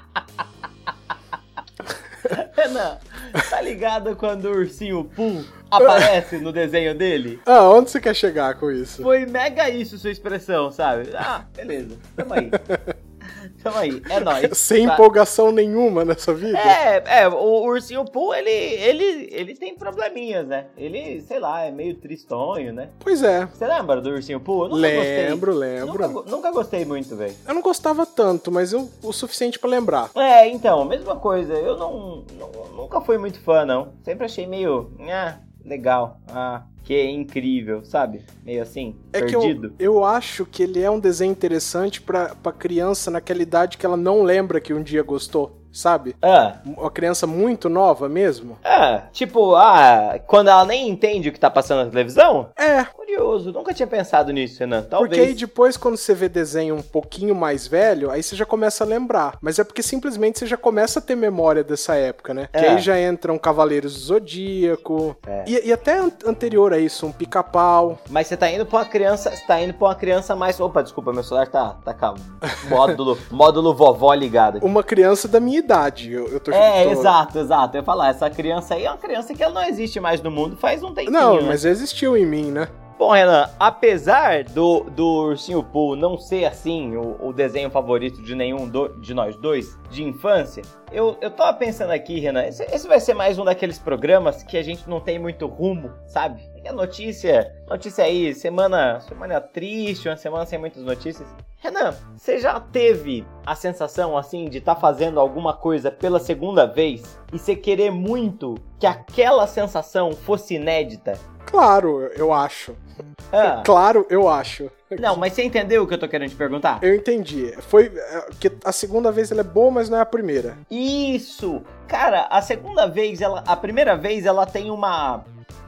Renan, tá ligado quando o ursinho Pooh aparece no desenho dele? Ah, onde você quer chegar com isso? Foi mega isso sua expressão, sabe? Ah, beleza. Tamo aí. Tamo aí. É nóis. Sem tá? empolgação nenhuma nessa vida? É, é, o ursinho Pooh, ele, ele, ele tem probleminhas, né? Ele, sei lá, é meio tristonho, né? Pois é. Você lembra do ursinho Pooh? Eu nunca gostei. Lembro, lembro. Nunca, go- nunca gostei muito, velho. Eu não gostava tanto, mas eu, o suficiente pra lembrar. É, então, mesma coisa. Eu não, não- nunca fui muito fã, não. Sempre achei meio, ah, legal, ah, que incrível, sabe? Meio assim, É perdido. que eu, eu acho que ele é um desenho interessante pra, pra criança naquela idade que ela não lembra que um dia gostou, sabe? Ah, Uma criança muito nova mesmo. ah, tipo, ah, quando ela nem entende o que tá passando na televisão? É, Curioso, nunca tinha pensado nisso, Renan. porque aí Talvez. depois quando você vê desenho um pouquinho mais velho, aí você já começa a lembrar. Mas é porque simplesmente você já começa a ter memória dessa época, né? Que É. aí já entram Cavaleiros do Zodíaco. É. E, e até an- anterior a isso, um pica-pau. Mas você tá indo pra uma criança. Você tá indo pra uma criança mais. Opa, desculpa, meu celular tá, tá com o módulo, módulo vovó ligado. aqui. Uma criança da minha idade. Eu, eu tô É, tô- exato, exato. Eu ia falar, essa criança aí é uma criança que ela não existe mais no mundo faz um tempinho. Não, né? mas existiu em mim, né? Bom, Renan, apesar do, do Ursinho Pooh não ser assim o, o desenho favorito de nenhum do- de nós dois de infância, eu, eu tava pensando aqui, Renan, esse, esse vai ser mais um daqueles programas que a gente não tem muito rumo, sabe? É notícia, notícia aí, semana, semana triste, uma semana sem muitas notícias. Renan, você já teve a sensação assim de estar fazendo alguma coisa pela segunda vez e você querer muito que aquela sensação fosse inédita? Claro, eu acho. Ah. Claro, eu acho. Não, mas você entendeu o que eu tô querendo te perguntar? Eu entendi. Foi é, que a segunda vez ela é boa, mas não é a primeira. Isso! Cara, a segunda vez, ela, a primeira vez, ela tem uma.